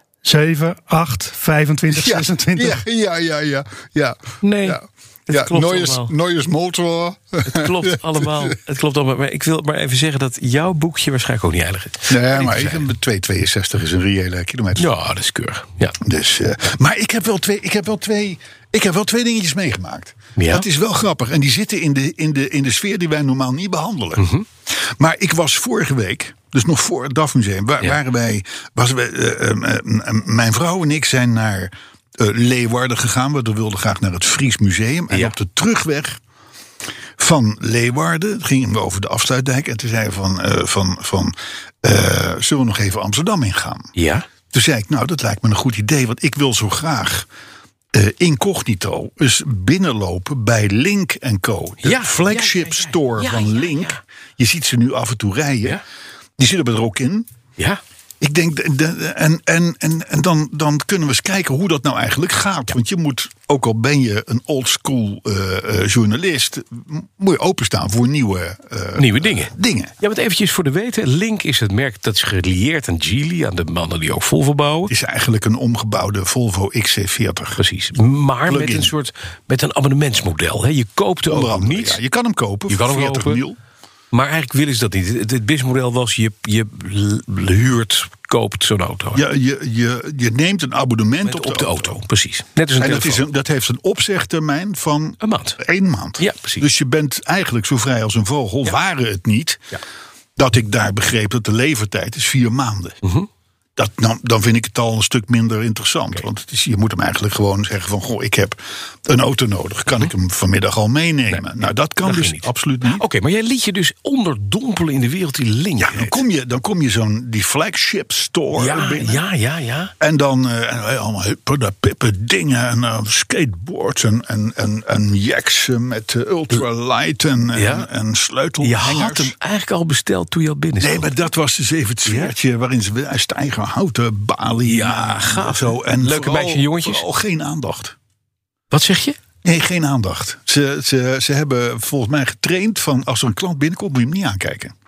7, 8, 25, ja, 26. Ja, ja, ja. ja, ja. Nee, ja. het ja, klopt Neues- allemaal. Neues motor. Het klopt allemaal. Het klopt allemaal. Maar ik wil maar even zeggen dat jouw boekje waarschijnlijk ook niet heilig is. Nee, maar ik, een 262 is een reële kilometer. Ja, dat is keurig. Ja. Dus, eh, maar ik heb, wel twee, ik, heb wel twee, ik heb wel twee dingetjes meegemaakt. Ja? Dat is wel grappig. En die zitten in de, in de, in de sfeer die wij normaal niet behandelen. Maar ik was vorige week, dus nog voor het DAF-museum, wa- Ja. waren wij, was wij, eh, eh, eh, eh, mijn vrouw en ik zijn naar eh, Leeuwarden gegaan. We wilden graag naar het Fries Museum. En Ja. op de terugweg van Leeuwarden gingen we over de afsluitdijk. En toen zeiden we van, eh, van, van eh, zullen we nog even Amsterdam ingaan? Ja? Toen zei ik, nou, dat lijkt me een goed idee, want ik wil zo graag eh, incognito eens binnenlopen bij Link Co. De Ja, flagship ja, ja, ja. store Ja, van ja, Link. ja. Je ziet ze nu af en toe rijden. Ja. Die zitten er ook in. Ja? Ik denk, de- de- en, en, en, en dan, dan kunnen we eens kijken hoe dat nou eigenlijk gaat. Want je moet, ook al ben je een oldschool eh, eh, journalist, m- moet je openstaan voor nieuwe eh, Nieuwe dingen. dingen. Ja, want eventjes voor de weten. Link is het merk dat is gelieerd aan Geely, aan de mannen die ook Volvo bouwen. Het is eigenlijk een omgebouwde Volvo XC40. Precies. Maar met Plug-in. een soort met een abonnementsmodel. Hè. Je koopt de Onder auto andere, niet. Oh, ja. je kan hem kopen. Je kan hem voor 40 kopen. mil. Maar eigenlijk willen ze dat niet. Het, het businessmodel was je, je l- huurt, koopt zo'n auto. Ja, je, je, je neemt een abonnement Met- op, de, auto. Precies. Net als een En dat, is telefoon. een, dat heeft een opzegtermijn van Een maand. één maand. Ja, precies. Dus je bent eigenlijk zo vrij als een vogel, waren het niet. Ja. Dat ik daar begreep dat de levertijd is vier maanden. Mhm. Dat, nou, dan vind ik het al een stuk minder interessant. Want het is, je moet hem eigenlijk gewoon zeggen van... Goh, ik heb een auto nodig. Kan ik hem vanmiddag al meenemen? nou, dat kan Mhm. dat dus ging niet. absoluut niet. Ah, Oké, maar jij liet je dus onderdompelen in de wereld die Link Ja, dan heet. kom je, dan kom je zo'n die flagship store ja, binnen. ja, ja, ja. En dan eh, en, eh, allemaal hippe, pippen dingen en eh, skateboards en, en, en, en jacks eh, met eh, ultralight en, en- Ja. en Je sleutelhangers. had hem eigenlijk al besteld toen je al binnen zat. Nee, maar dat was dus even het sfeertje waarin ze eh, stijgerhouten balie Ja, maken en eh, gaaf. Zo. En Leuke vooral- meisjes en jongetjes. Vooral geen aandacht. Wat zeg je? Nee, geen aandacht. Ze, ze, ze hebben volgens mij getraind van als er een klant binnenkomt moet je hem niet aankijken.